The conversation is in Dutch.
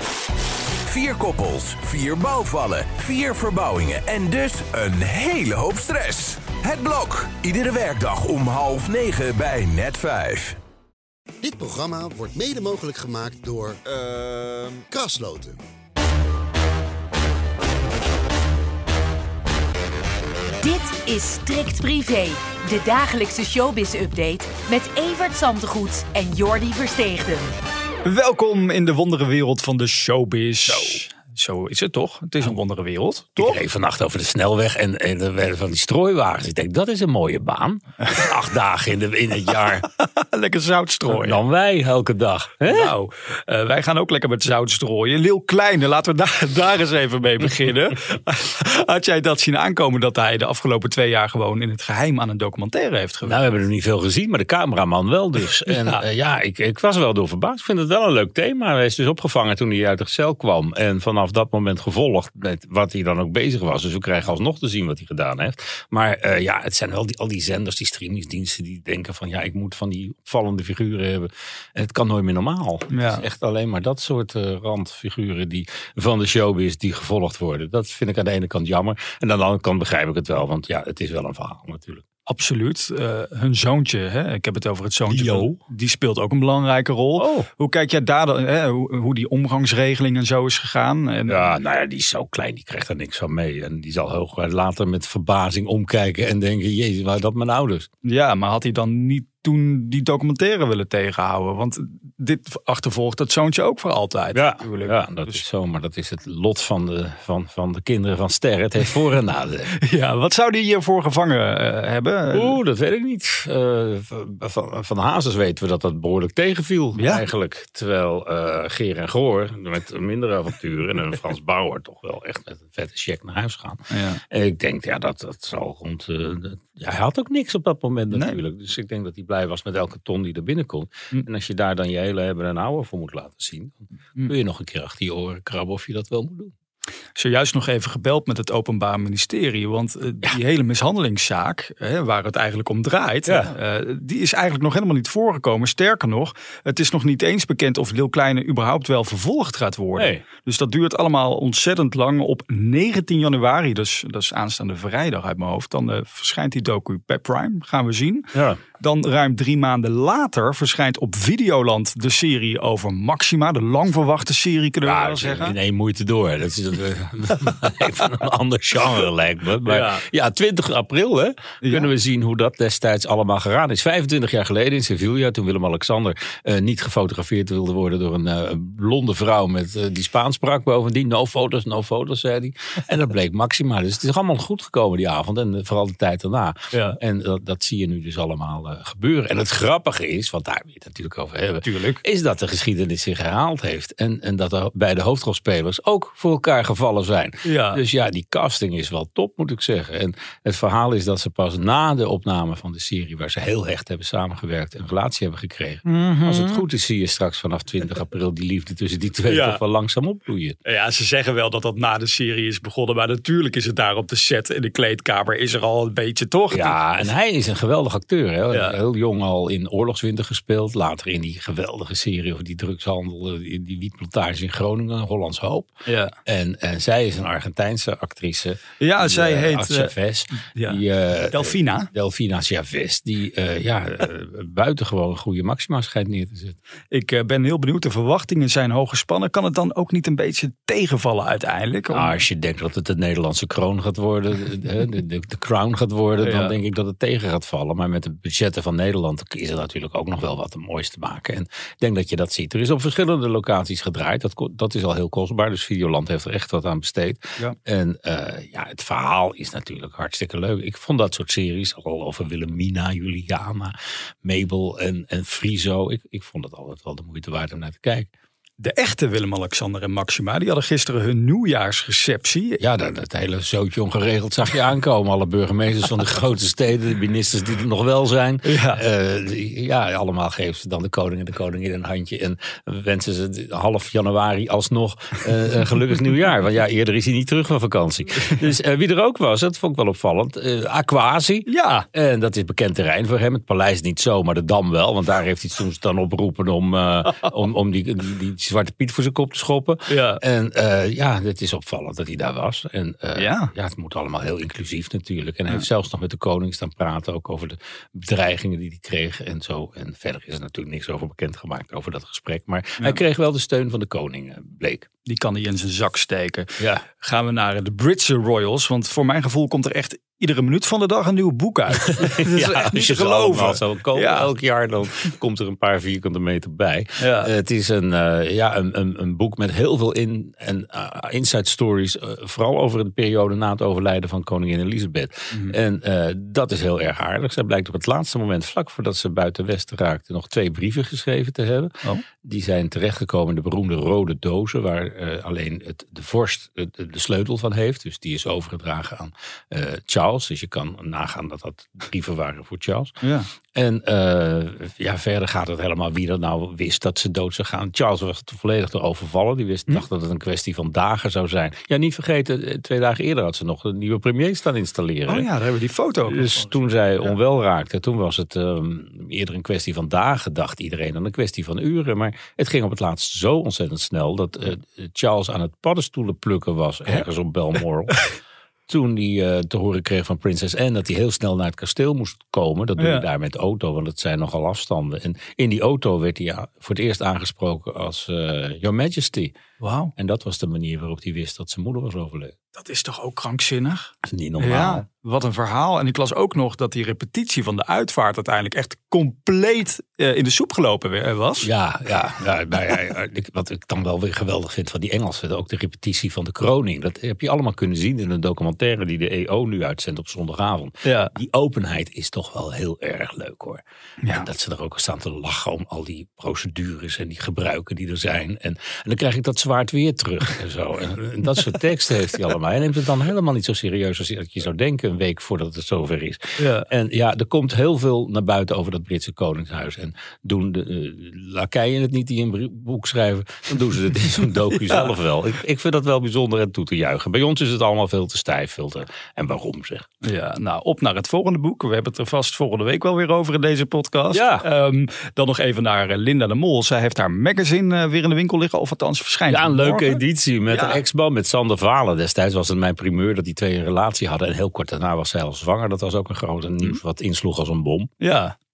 Vier koppels, vier bouwvallen, vier verbouwingen en dus een hele hoop stress. Het blok, iedere werkdag om half negen bij net vijf. Dit programma wordt mede mogelijk gemaakt door Ehm Krasloten. Dit is Strikt Privé, de dagelijkse showbiz-update met Evert Zantegoed en Jordi Versteegden. Welkom in de wondere wereld van de showbiz. Zo. is het toch? Het is een wondere wereld, Ik toch? reed vannacht over de snelweg en, en er werden van die strooiwagens. Ik denk, dat is een mooie baan. Acht dagen in, de, in het jaar. Lekker zout strooien. Dan wij elke dag. Hè? Nou, eh, wij gaan ook lekker met zout strooien. Lil Kleine, laten we daar, daar eens even mee beginnen. Had jij dat zien aankomen dat hij de afgelopen twee jaar gewoon in het geheim aan een documentaire heeft gewerkt? Nou, we hebben er niet veel gezien, maar de cameraman wel dus. En Ja. ja, ja ik, ik was wel door verbaasd. Ik vind het wel een leuk thema. Hij is dus opgevangen toen hij uit de cel kwam. En vanaf dat moment gevolgd met wat hij dan ook bezig was. Dus we krijgen alsnog te zien wat hij gedaan heeft. Maar eh, ja, het zijn wel die, al die zenders, die streamingsdiensten die denken van... ja, ik moet van die opvallende figuren hebben. En het kan nooit meer normaal. Ja. Het is echt alleen maar dat soort eh, randfiguren die van de showbiz die gevolgd worden. Dat vind ik aan de ene kant jammer. En aan de andere kant begrijp ik het wel. Want ja, het is wel een verhaal natuurlijk. Absoluut. Eh, hun zoontje, hè? ik heb het over het zoontje, van- die speelt ook een belangrijke rol. Oh. Hoe kijk jij daar dan, hè? Hoe, hoe die omgangsregeling en zo is gegaan? En, Ja, nou ja, die is zo klein, die krijgt er niks van mee. En die zal hooguit later met verbazing omkijken en denken, jezus, waren dat mijn ouders? Ja, maar had hij dan niet toen die documentaire willen tegenhouden? Want dit achtervolgt dat zoontje ook voor altijd. natuurlijk. ja dat Dus- is zo, maar dat is het lot van de, van, van de kinderen van Sterren. Het heeft voor- en nadelen. ja, wat zou die hiervoor gevangen eh, hebben? Oeh, dat weet ik niet. Eh, van, van Hazes weten we dat dat behoorlijk tegenviel Ja. eigenlijk. Terwijl eh Geer en Goor met mindere avonturen en Frans Bauer toch wel echt met een vette check naar huis gaan. Ja. En ik denk, ja, dat, dat zal rond. ja, hij had ook niks op dat moment Nee. natuurlijk. Dus ik denk dat hij blij was met elke ton die er binnenkomt. Hm. En als je daar dan je hele hebben en houden voor moet laten zien, dan Hm. kun je nog een keer achter je oren krabben of je dat wel moet doen. Zojuist nog even gebeld met het Openbaar Ministerie. Want eh, die hele mishandelingszaak, hè, waar het eigenlijk om draait, Ja. eh, die is eigenlijk nog helemaal niet voorgekomen. Sterker nog, het is nog niet eens bekend of Lil Kleine überhaupt wel vervolgd gaat worden. Nee. Dus dat duurt allemaal ontzettend lang. Op 19 januari, dus dat is aanstaande vrijdag uit mijn hoofd, dan eh, verschijnt die docu bij Prime. Gaan we zien. Ja. Dan ruim drie maanden later verschijnt op Videoland de serie over Maxima. De lang verwachte serie, kunnen we Ja, wel zeggen. in één moeite door. Dat is even een ander genre lijkt me. Maar Ja. ja, 20 april hè, kunnen we zien hoe dat destijds allemaal geraden is. 25 jaar geleden in Sevilla, toen Willem-Alexander eh, niet gefotografeerd wilde worden door een eh, blonde vrouw met, eh, die Spaans sprak bovendien. No foto's, no foto's, zei hij. En dat bleek Maxima. Dus het is allemaal goed gekomen die avond en vooral de tijd daarna. Ja. En dat, dat zie je nu dus allemaal gebeuren. En het grappige is, want daar wil je het natuurlijk over hebben, Tuurlijk. is dat de geschiedenis zich herhaald heeft. En, en dat er bij de hoofdrolspelers ook voor elkaar gevallen zijn. Ja. Dus ja, die casting is wel top, moet ik zeggen. En het verhaal is dat ze pas na de opname van de serie, waar ze heel hecht hebben samengewerkt, een relatie hebben gekregen. Mhm. Als het goed is, zie je straks vanaf 20 april die liefde tussen die twee Ja. toch wel langzaam opbloeien. Ja, ze zeggen wel dat dat na de serie is begonnen. Maar natuurlijk is het daar op de set in de kleedkamer is er al een beetje toch? Ja, en hij is een geweldig acteur. Hè? Ja. Heel jong al in Oorlogswinter gespeeld. Later in die geweldige serie over die drugshandel, eh, die, die wietplantage in Groningen, Hollands Hoop. Ja, En, en zij is een Argentijnse actrice. ja Die, zij eh, heet eh, Chavez. ja. Die, eh, Delfina. Delfina Chavez. Die eh, ja, eh, buitengewoon een goede Maxima schijnt neer te zetten. Ik eh, ben heel benieuwd. De verwachtingen zijn hoog gespannen. Kan het dan ook niet een beetje tegenvallen uiteindelijk? Om- Nou, als je denkt dat het de Nederlandse kroon gaat worden, de, de, de, de crown gaat worden, Ja. dan denk ik dat het tegen gaat vallen. Maar met de budgetten van Nederland is er natuurlijk ook nog wel wat moois te maken. En ik denk dat je dat ziet. Er is op verschillende locaties gedraaid. Dat, dat is al heel kostbaar. Dus Videoland heeft er echt wat aan besteed. Ja. En eh, ja, het verhaal is natuurlijk hartstikke leuk. Ik vond dat soort series, al over Wilhelmina, Juliana, Mabel en, en Friso. Ik, ik vond het altijd wel de moeite waard om naar te kijken. De echte Willem-Alexander en Maxima, die hadden gisteren hun nieuwjaarsreceptie. Ja, dat, dat hele zootje ongeregeld zag je aankomen. Alle burgemeesters van de grote steden, de ministers die er nog wel zijn. Ja. Eh, die- ja, allemaal geven ze dan de koning en de koningin een handje. En wensen ze half januari alsnog eh, een gelukkig nieuwjaar. Want ja, eerder is hij niet terug van vakantie. Dus eh, wie er ook was, dat vond ik wel opvallend. Aquasi. Ja, En dat is bekend terrein voor hem. Het paleis niet zo, maar de Dam wel. Want daar heeft hij soms dan opgeroepen om, om, om die, die, Zwarte Piet voor zijn kop te schoppen. Ja. En eh, ja, het is opvallend dat hij daar was. En eh, Ja. ja. het moet allemaal heel inclusief natuurlijk. En hij heeft zelfs nog met de koning staan praten. Ook over de bedreigingen die hij kreeg en zo. En verder is er natuurlijk niks over bekendgemaakt over dat gesprek. Maar hij kreeg wel de steun van de koning, eh, bleek. Die kan hij in zijn zak steken. Ja. Gaan we naar de Britse Royals, want voor mijn gevoel komt er echt iedere minuut van de dag een nieuw boek uit. Het is ja, echt als niet je te geloven. kopen Ja. elk jaar, dan komt er een paar vierkante meter bij. Ja. Eh, het is een, eh, ja, een, een, een boek met heel veel in, en, eh, inside stories. vooral over de periode na het overlijden van koningin Elisabeth. Mhm. En dat is heel erg aardig. Zij blijkt op het laatste moment, vlak voordat ze buiten Westen raakte, nog twee brieven geschreven te hebben. Oh. Die zijn terechtgekomen in de beroemde rode dozen, waar eh, alleen het, de vorst de, de sleutel van heeft. Dus die is overgedragen aan eh, Charles. Dus je kan nagaan dat dat brieven waren voor Charles. Ja. En eh, ja, verder gaat het helemaal wie er nou wist dat ze dood zou gaan. Charles was volledig door overvallen. Die wist, dacht dat het een kwestie van dagen zou zijn. Ja, niet vergeten, eh, twee dagen eerder had ze nog een nieuwe premier staan installeren. Oh ja, daar hebben we die foto Dus toen zij onwel raakte, toen was het ehm, eerder een kwestie van dagen, dacht iedereen, dan een kwestie van uren. Maar het ging op het laatst zo ontzettend snel dat eh, Charles aan het paddenstoelen plukken was, ergens op Balmoral. Toen hij eh, te horen kreeg van prinses Anne dat hij heel snel naar het kasteel moest komen. Dat doe Ja. je daar met auto, want het zijn nogal afstanden. En in die auto werd hij voor het eerst aangesproken als eh, Your Majesty. Wauw, En dat was de manier waarop hij wist dat zijn moeder was overleden. dat is toch ook krankzinnig? Dat is niet normaal. Ja, wat een verhaal. En ik las ook nog dat die repetitie van de uitvaart uiteindelijk echt compleet eh, in de soep gelopen was. Ja, ja, ja, nou ja, wat ik dan wel weer geweldig vind van die Engelsen, ook de repetitie van de kroning. Dat heb je allemaal kunnen zien in een documentaire die de EO nu uitzendt op zondagavond. Ja. Die openheid is toch wel heel erg leuk hoor. Ja. En dat ze er ook staan te lachen om al die procedures en die gebruiken die er zijn. En, en dan krijg ik dat zwaard weer terug en zo. En, en dat soort teksten heeft hij allemaal. Hij neemt het dan helemaal niet zo serieus als je- zou denken een week voordat het zover is. Ja. En ja, er komt heel veel naar buiten over dat Britse koningshuis. En doen de uh, lakeien het niet die een boek schrijven, dan doen ze het in zo'n docu zelf wel. Ik, ik vind dat wel bijzonder en toe te juichen. Bij ons is het allemaal veel te stijf. Te, en waarom zeg? Ja, nou op naar het volgende boek. We hebben het er vast volgende week wel weer over in deze podcast. Ja. Ehm, dan nog even naar eh, Linda de Mol. Zij heeft haar magazine eh, weer in de winkel liggen. Of althans verschijnt Ja, een morgen. leuke editie met Ja. een ex-man, met Sander Valen. Destijds was het mijn primeur dat die twee een relatie hadden. En heel kort daarna was zij al zwanger. Dat was ook een grote nieuws wat insloeg als een bom. Ja,